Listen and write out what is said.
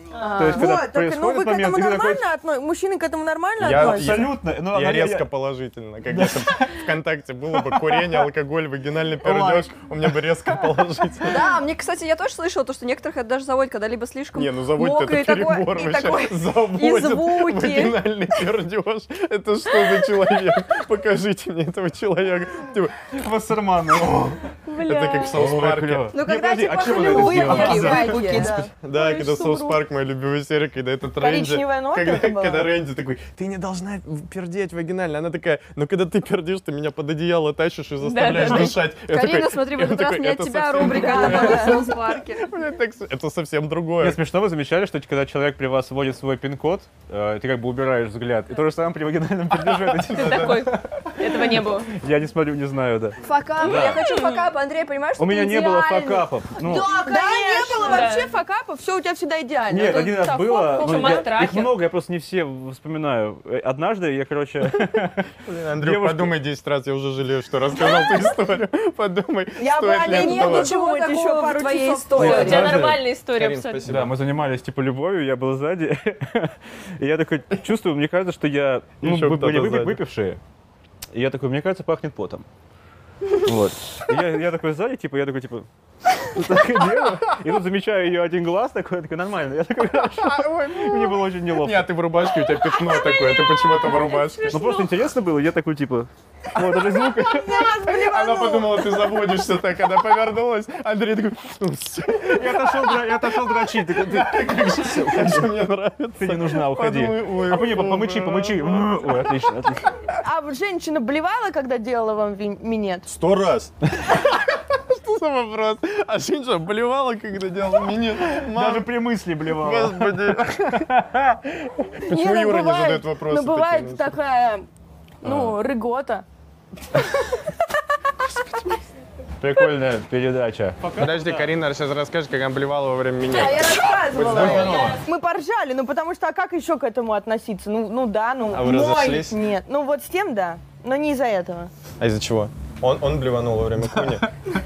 То есть, когда Вот, так, ну происходит вы к этому момент, и ты такой, нормально относитесь? Мужчины к этому нормально Я- относятся? абсолютно, ну, она- Я резко положительно. Как если бы ВКонтакте было бы курение, алкоголь, вагинальный пердеж, у меня бы резко положительно. Да, мне, кстати, я тоже слышала, то, что некоторых это даже заводит, когда либо слишком Не, ну заводит мокрый, это такой- перебор и вообще. такой- Заводит звуки. вагинальный пердеж. Это что за человек? Покажите мне этого человека. Типа, Вассерман. Это как в Саус Парке. Ну, когда подожди, типа а чем она это хлюпики, сделала? хлюпики, Да. хлюпики, да. Да, когда Саус Парк, моя любимая серия, когда этот Рэнди... Коричневая нота когда, это была? когда Рэнди такой, ты не должна пердеть вагинально. Она такая, ну когда ты пердишь, ты меня под одеяло тащишь и заставляешь Да-да-да. дышать. Я Карина, такой- смотри, в я этот раз такой, мне от «Это тебя совсем рубрика другое». добавилась в парке. Бля, так с- Это совсем другое. Мне смешно, вы замечали, что когда человек при вас вводит свой пин-код, э, ты как бы убираешь взгляд. И то же самое при вагинальном пердеже. Это типа, Такой. Этого не было. Я не смотрю, не знаю, да. Факапы, я хочу факапы, Андрей, понимаешь, что У ты меня не было идеальный. факапов. Ну, Да, не Да. было вообще факапов, все у тебя всегда идеально. Нет, Тут один раз софоп, было. Причем ну, я- матраки. их много, я просто не все вспоминаю. Э, Однажды я, короче, Блин, Андрюх, девушка- подумай 10 раз, я уже жалею, что рассказал эту историю. Подумай, Я бы стоит ли это нет того. ничего Такого еще в пару твоей часов. истории. Всё, У тебя Даже- нормальная история Карин, абсолютно. спасибо. да, мы занимались типа любовью, я был сзади. И я такой чувствую, мне кажется, что я ну, Еще мы были кто-то выпи- сзади. выпившие. И я такой, мне кажется, пахнет потом. Вот. И я, я такой сзади, типа, я такой, типа, вот так и делаю. И тут замечаю ее один глаз такой, я такой, нормально. Я такой, хорошо. Мне было очень неловко. ну, Нет, ты в рубашке, у тебя пятно такое, ты почему-то в рубашке. Ну просто интересно было, я такой типа. Вот этот звук. Она подумала, ты заводишься так, она повернулась. Андрей такой, «Ну, всё, Я отошел, дра- я отошел дрочить. Ты, ты- как же мне нравится. ты не нужна, уходи. Подумай, ой, а мне ой, помычи, ой, помычи. ой. Ой, отлично, отлично. А вот женщина блевала, когда делала вам ви- минет? Сто раз. Можно вопрос? А Шинджа блевала, когда делала меню. Даже Мам, при мысли блевал. господи. Почему ну, Юра не бывает- задает вопросы? Ну, бывает такие? такая, ну, А. рыгота. Прикольная передача. Подожди, Карина сейчас расскажет, как она блевала во время меня. А я рассказывала. здорова. Мы поржали, ну, потому что, а как еще к этому относиться? Ну, ну да, ну. А вы разошлись? Нет, ну вот с тем, да. Но не из-за этого. А из-за чего? Он, он блеванул во время куни.